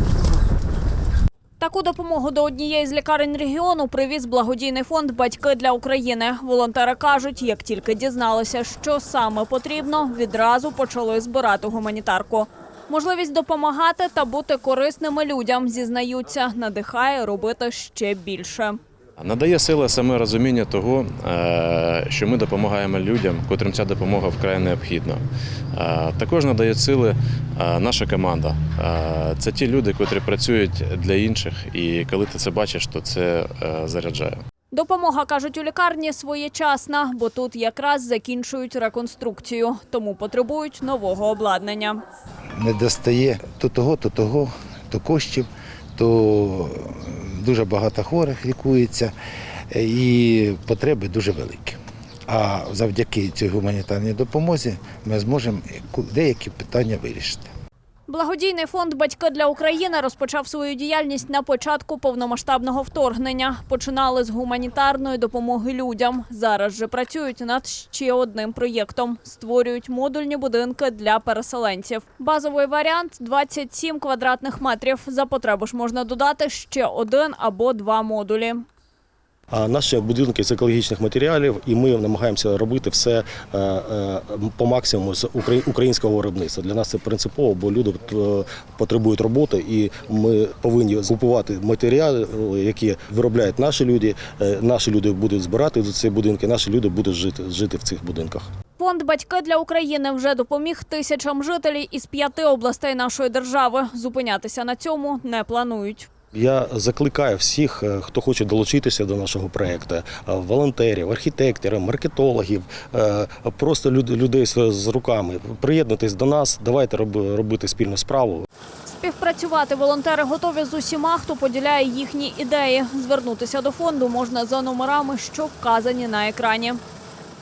Таку допомогу до однієї з лікарень регіону привіз благодійний фонд Батьки для України. Волонтери кажуть, як тільки дізналися, що саме потрібно, відразу почали збирати гуманітарку. Можливість допомагати та бути корисними людям, зізнаються, надихає робити ще більше. Надає сили саме розуміння того, е, що ми допомагаємо людям, котрим ця допомога вкрай необхідна. Е, Також надає сили е, наша команда. Це ті люди, котрі працюють для інших, і коли ти це бачиш, то це заряджає. Допомога, кажуть у лікарні, своєчасна, бо тут якраз закінчують реконструкцію, тому потребують нового обладнання. не достає то того, то того, то коштів, то дуже багато хворих лікується і потреби дуже великі. А завдяки цій гуманітарній допомозі ми зможемо деякі питання вирішити. Благодійний фонд Батьки для України розпочав свою діяльність на початку повномасштабного вторгнення. Починали з гуманітарної допомоги людям. Зараз же працюють над ще одним проєктом: створюють модульні будинки для переселенців. Базовий варіант 27 квадратних метрів. За потреби ж можна додати ще один або два модулі. А наші будинки з екологічних матеріалів, і ми намагаємося робити все е, е, по максимуму з укра- українського виробництва. Для нас це принципово, бо люди е, потребують роботи, і ми повинні купувати матеріали, які виробляють наші люди. Наші люди будуть збирати ці будинки, наші люди будуть жити, жити в цих будинках. Фонд Батьки для України вже допоміг тисячам жителів із п'яти областей нашої держави. Зупинятися на цьому не планують. Я закликаю всіх, е, хто хоче долучитися до нашого проекту, е, волонтерів, архітекторів, маркетологів, е, просто людей з руками. Приєднуйтесь до нас, давайте робити спільну справу. Співпрацювати волонтери готові з усіма, хто поділяє їхні ідеї. Звернутися до фонду можна за номерами, що вказані на екрані.